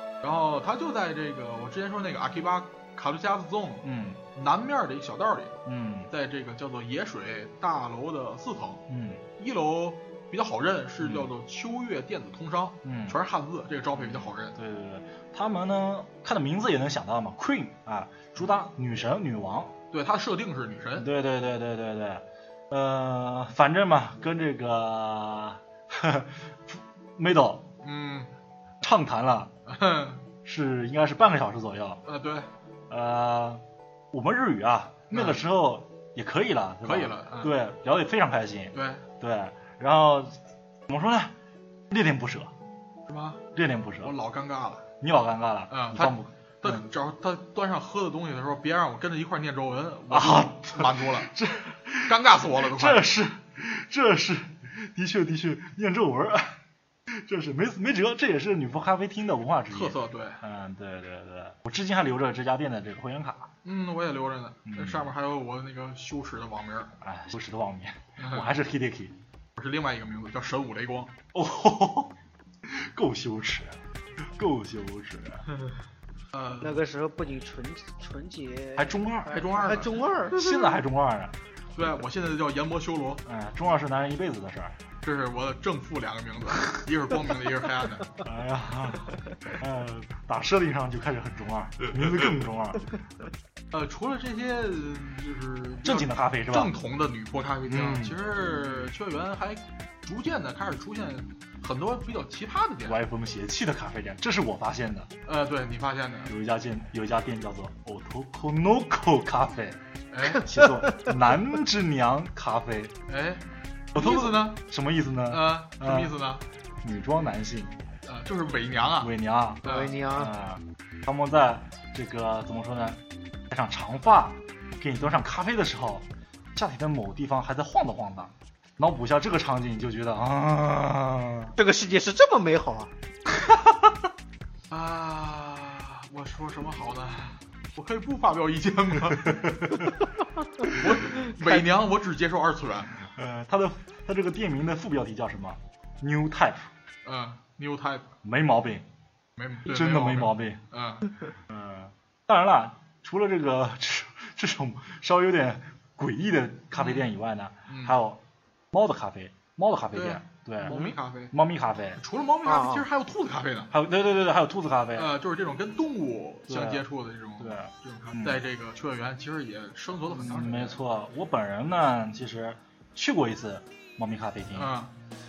然后它就在这个我之前说那个阿基巴卡杜加子纵嗯南面的一小道里，嗯在这个叫做野水大楼的四层，嗯一楼比较好认，是叫做秋月电子通商，嗯，全是汉字，这个招牌比较好认。对对对，他们呢看的名字也能想到嘛，Queen 啊，主打女神女王，对，它的设定是女神，对对对对对对，呃，反正嘛，跟这个 呵呵 Middle 嗯，畅谈了。 呃，啊是应该是半个小时左右。对，呃，我们日语啊，那个时候也可以了，对吧可以了嗯对，聊得也非常开心。对，对，然后怎么说呢？恋恋不舍，是吗？恋恋不舍我。老尴尬了。你老尴尬了，嗯你他放不他嗯只要他端上喝的东西的时候，别让我跟着一块念咒文，我啊就满足了，这尴尬死我了，都快这。是，这是，的确的确，念皱纹儿， 这是没没辙，这也是女仆咖啡厅的文化之一。特。色对，嗯，对对对，我至今还留着这家店的这个会员卡，嗯，我也留着呢，这嗯上面还有我那个羞耻的网名儿，哎，不是的网名，嗯我还是 Hideki。我是另外一个名字叫神武雷光。哦，够羞耻，够羞耻，呃，那个时候不仅纯纯洁，还中二，还中二还呢，中二，现在还中二呢。对我现在叫研磨修罗，嗯，中二是男人一辈子的事 儿。这是我的正负两个名字，一个是光明的，一个是黑暗的。哎呀，呃，打设定上就开始很中 二，名字更中二。呃，除了这些呃就是正经的咖啡是吧？正统的女仆咖啡厅，嗯其实秋叶原还逐渐的开始出现很多比较奇葩的店。歪风邪气的咖啡店，这是我发现的。呃，对你发现的，有一家店，有一家店叫做 Otokonoko 咖啡，哎 写作 男之娘咖啡。哎，什么 Otoko- 意思呢？什么意思呢？呃，什么意思呢？女装男性，呃，就是伪娘啊，啊伪娘啊，呃维尼啊，啊，他们在这个怎么说呢，戴上长发，给你端上咖啡的时候，下体的某地方还在晃荡晃荡，脑补一下这个场景，你就觉得啊，这个世界是这么美好啊！啊，我说什么好呢？我可以不发表意见吗？ 我伪娘，我只接受二次元。呃，他的他这个店名的副标题叫什么？New Type，嗯、n e w Type 没毛病，没对真的没毛毛病。病。嗯，当然了，除了这个 这种稍微有点诡异的咖啡店以外呢，嗯还有猫的咖啡，猫的咖啡店，对，猫咪咖啡，猫咪咖啡，除了猫咪咖啡，啊其实还有兔子咖啡呢。还有对对对对，还有兔子咖啡，呃，就是这种跟动物相对接触的这种，对这种咖嗯啡，在这个秋叶原其实也生存了很长嗯时间。没，错。我本人呢，其实去过一次猫咪咖啡厅，嗯，